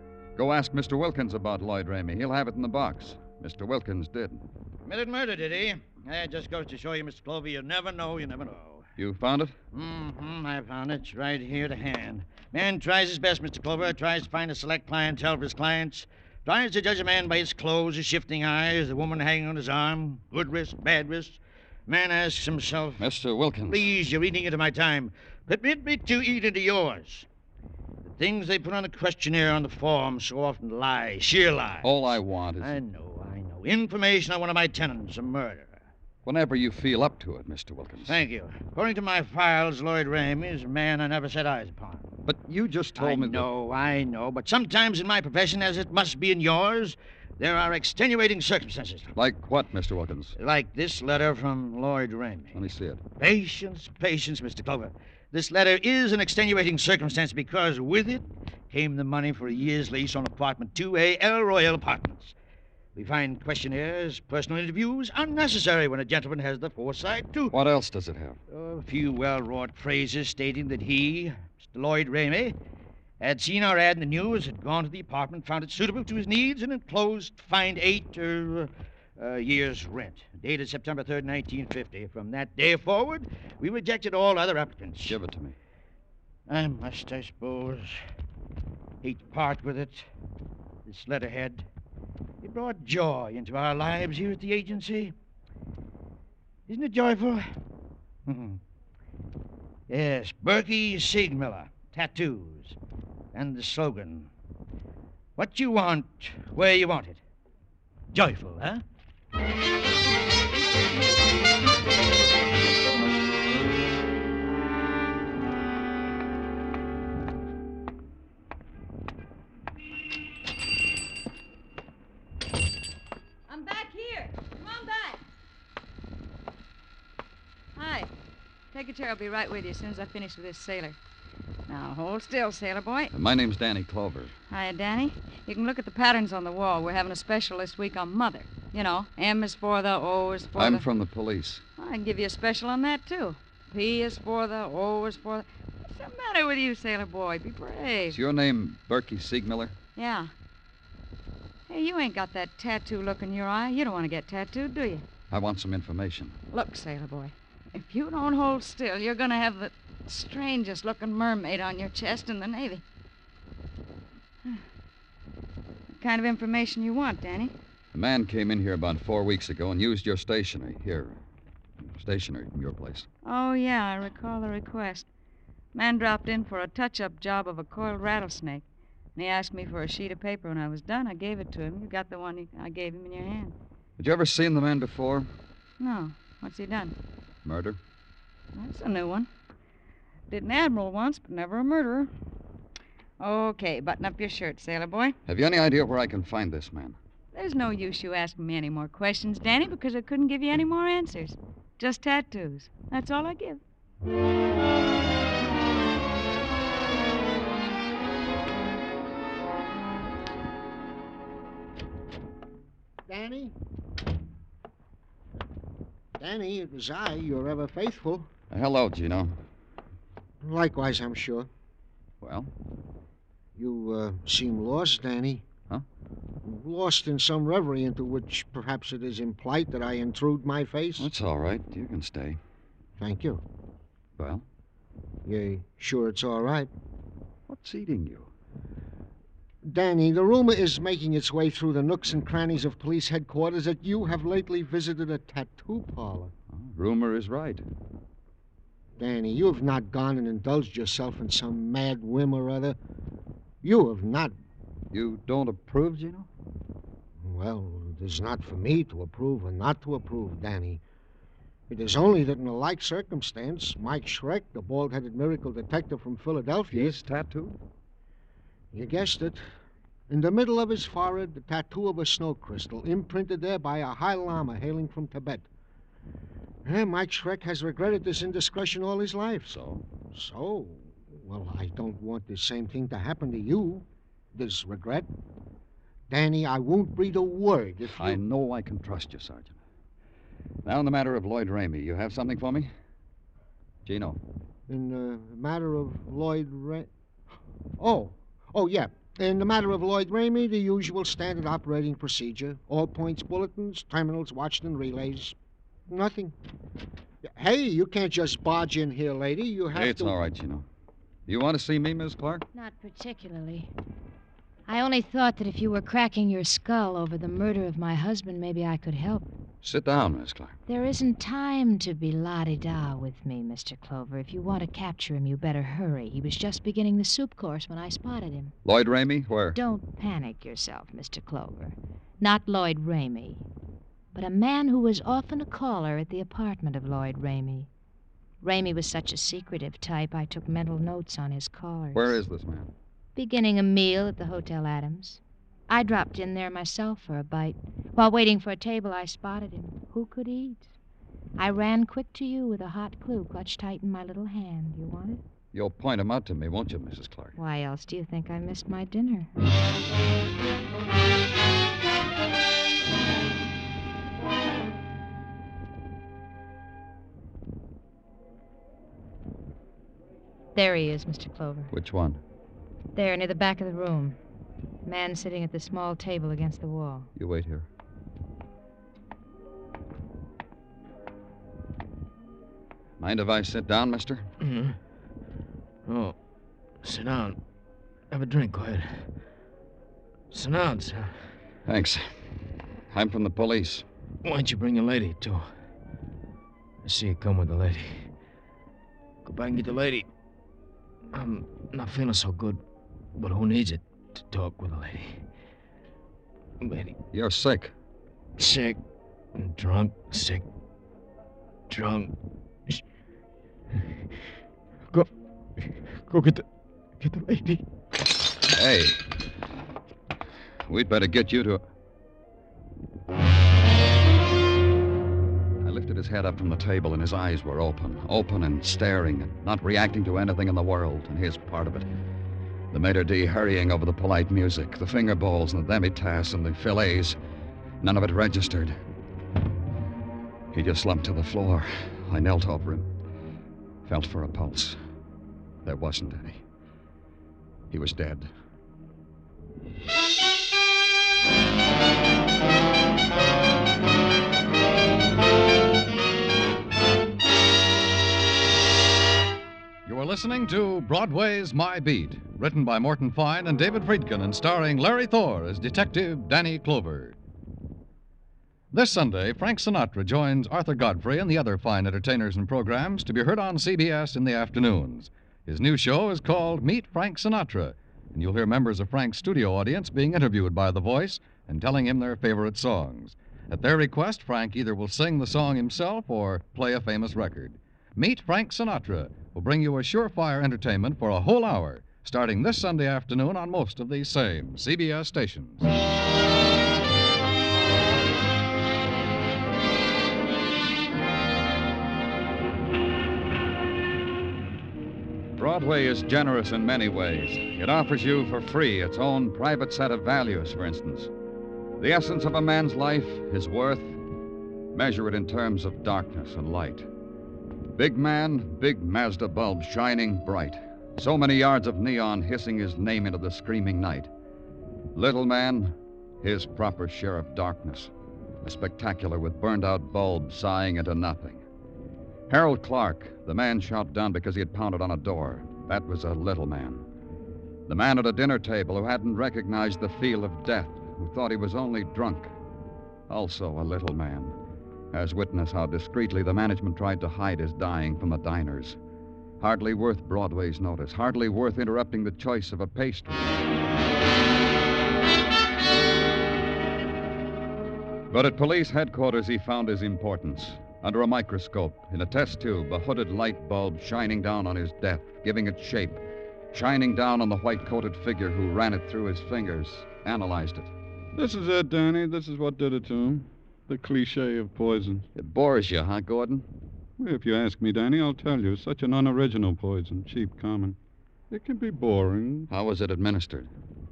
Go ask Mr. Wilkins about Lloyd Ramey. He'll have it in the box. Mr. Wilkins did. Committed murder, did he? That just goes to show you, Mr. Clover, you never know, you never know. You found it? Mm-hmm, I found it. It's right here to hand. Man tries his best, Mr. Clover. Tries to find a select clientele for his clients. Tries to judge a man by his clothes, his shifting eyes, the woman hanging on his arm. Good wrist, bad wrist. Man asks himself, Mr. Wilkins. Please, you're eating into my time. Permit me to eat into yours. The things they put on the questionnaire on the form so often lie, sheer lie. All I want is. I know. Information on one of my tenants, a murderer. Whenever you feel up to it, Mr. Wilkins. Thank you. According to my files, Lloyd Ramey is a man I never set eyes upon. But you just told I me that- know, I know. But sometimes in my profession, as it must be in yours, there are extenuating circumstances. Like what, Mr. Wilkins? Like this letter from Lloyd Ramey. Let me see it. Patience, patience, Mr. Clover. This letter is an extenuating circumstance because with it came the money for a year's lease on apartment 2A El Royale Apartments. We find questionnaires, personal interviews unnecessary when a gentleman has the foresight to. What else does it have? A few well wrought phrases stating that he, Mr. Lloyd Ramey, had seen our ad in the news, had gone to the apartment, found it suitable to his needs, and enclosed find eight uh, uh, years' rent. Dated September 3rd, 1950. From that day forward, we rejected all other applicants. Give it to me. I must, I suppose, hate to part with it. This letterhead. It brought joy into our lives here at the agency. Isn't it joyful? Mhm. yes, Berkey Siegmiller, tattoos, and the slogan What you want, where you want it. Joyful, huh? Take a chair. I'll be right with you as soon as I finish with this sailor. Now, hold still, sailor boy. My name's Danny Clover. Hiya, Danny. You can look at the patterns on the wall. We're having a special this week on Mother. You know, M is for the, O is for I'm the. from the police. I can give you a special on that, too. P is for the, O is for the. What's the matter with you, sailor boy? Be brave. Is your name Berkey Siegmiller? Yeah. Hey, you ain't got that tattoo look in your eye. You don't want to get tattooed, do you? I want some information. Look, sailor boy, if you don't hold still, you're going to have the strangest looking mermaid on your chest in the Navy. What kind of information you want, Danny? A man came in here about four weeks ago and used your stationery. Here. Stationery from your place. Oh, yeah, I recall the request. Man dropped in for a touch up job of a coiled rattlesnake. And he asked me for a sheet of paper. When I was done, I gave it to him. You got the one he, I gave him in your hand. Had you ever seen the man before? No. What's he done? Murder? That's a new one. Did an admiral once, but never a murderer. Okay, button up your shirt, sailor boy. Have you any idea where I can find this man? There's no use you asking me any more questions, Danny, because I couldn't give you any more answers. Just tattoos. That's all I give. Danny, it was I, your ever faithful. Hello, Gino. Likewise, I'm sure. Well, You uh, seem lost, Danny. Huh? Lost in some reverie into which perhaps it is implied that I intrude my face. that's all right. You can stay. Thank you. Well, You sure it's all right? what's eating you? Danny, the rumor is making its way through the nooks and crannies of police headquarters that you have lately visited a tattoo parlor. Oh, rumor is right. Danny, you have not gone and indulged yourself in some mad whim or other. You have not. You don't approve, Gino? Well, it is not for me to approve or not to approve, Danny. It is only that in a like circumstance, Mike Schreck, the bald headed miracle detective from Philadelphia. He's tattooed? You guessed it. In the middle of his forehead, the tattoo of a snow crystal, imprinted there by a High Lama hailing from Tibet. Eh, Mike Schreck has regretted this indiscretion all his life. So? So, well, I don't want the same thing to happen to you. This regret. Danny, I won't breathe a word if you... I know I can trust you, Sergeant. Now, in the matter of Lloyd Ramey, you have something for me? Gino. In the matter of Lloyd Ra... Oh, oh, yeah. In the matter of Lloyd Ramey, the usual standard operating procedure. All points bulletins, terminals watched and relays. Nothing. Hey, you can't just barge in here, lady. You have It's to... It's all right, Gino. You want to see me, Miss Clark? Not particularly. I only thought that if you were cracking your skull over the murder of my husband, maybe I could help. Sit down, Miss Clark. There isn't time to be la di da with me, Mr. Clover. If you want to capture him, you better hurry. He was just beginning the soup course when I spotted him. Lloyd Ramey, where? Don't panic yourself, Mr. Clover. Not Lloyd Ramey, but a man who was often a caller at the apartment of Lloyd Ramey. Ramey was such a secretive type, I took mental notes on his callers. Where is this man? Beginning a meal at the Hotel Adams. I dropped in there myself for a bite. While waiting for a table, I spotted him. Who could eat? I ran quick to you with a hot clue clutched tight in my little hand. You want it? You'll point him out to me, won't you, Mrs. Clark? Why else do you think I missed my dinner? There he is, Mr. Clover. Which one? There, near the back of the room. Man sitting at the small table against the wall. You wait here. Mind if I sit down, mister? Mhm. Oh, sit down. Have a drink, go ahead. Sit down, sir. Thanks. I'm from the police. Why don't you bring the lady, too? I see you come with the lady. Go back and get the lady. I'm not feeling so good, but who needs it to talk with a lady? Lady, You're sick. sick, drunk, sick, drunk. Go, go get the, get the lady. Hey. We'd better get you to. I lifted his head up from the table, and his eyes were open, open and staring, and not reacting to anything in the world, and his part of it. The maitre d' hurrying over the polite music, the finger bowls and the demi-tasse and the fillets. None of it registered. He just slumped to the floor. I knelt over him, felt for a pulse. There wasn't any. He was dead. You are listening to Broadway's My Beat, written by Morton Fine and David Friedkin and starring Larry Thor as Detective Danny Clover. This Sunday, Frank Sinatra joins Arthur Godfrey and the other fine entertainers and programs to be heard on CBS in the afternoons. His new show is called Meet Frank Sinatra, and you'll hear members of Frank's studio audience being interviewed by the voice and telling him their favorite songs. At their request, Frank either will sing the song himself or play a famous record. Meet Frank Sinatra will bring you a surefire entertainment for a whole hour, starting this Sunday afternoon on most of these same CBS stations. Broadway is generous in many ways. It offers you for free its own private set of values, for instance. The essence of a man's life, his worth, measure it in terms of darkness and light. Big man, big Mazda bulb shining bright. So many yards of neon hissing his name into the screaming night. Little man, his proper share of darkness. A spectacular with burned out bulbs sighing into nothing. Harold Clark, the man shot down because he had pounded on a door. That was a little man. The man at a dinner table who hadn't recognized the feel of death, who thought he was only drunk. Also a little man. As witness how discreetly the management tried to hide his dying from the diners. Hardly worth Broadway's notice, hardly worth interrupting the choice of a pastry. But at police headquarters, he found his importance. Under a microscope, in a test tube, a hooded light bulb shining down on his death, giving it shape, shining down on the white coated figure who ran it through his fingers, analyzed it. This is it, Danny. This is what did it to him. The cliche of poison. It bores you, huh, Gordon? If you ask me, Danny, I'll tell you. Such an unoriginal poison, cheap, common. It can be boring. How was it administered?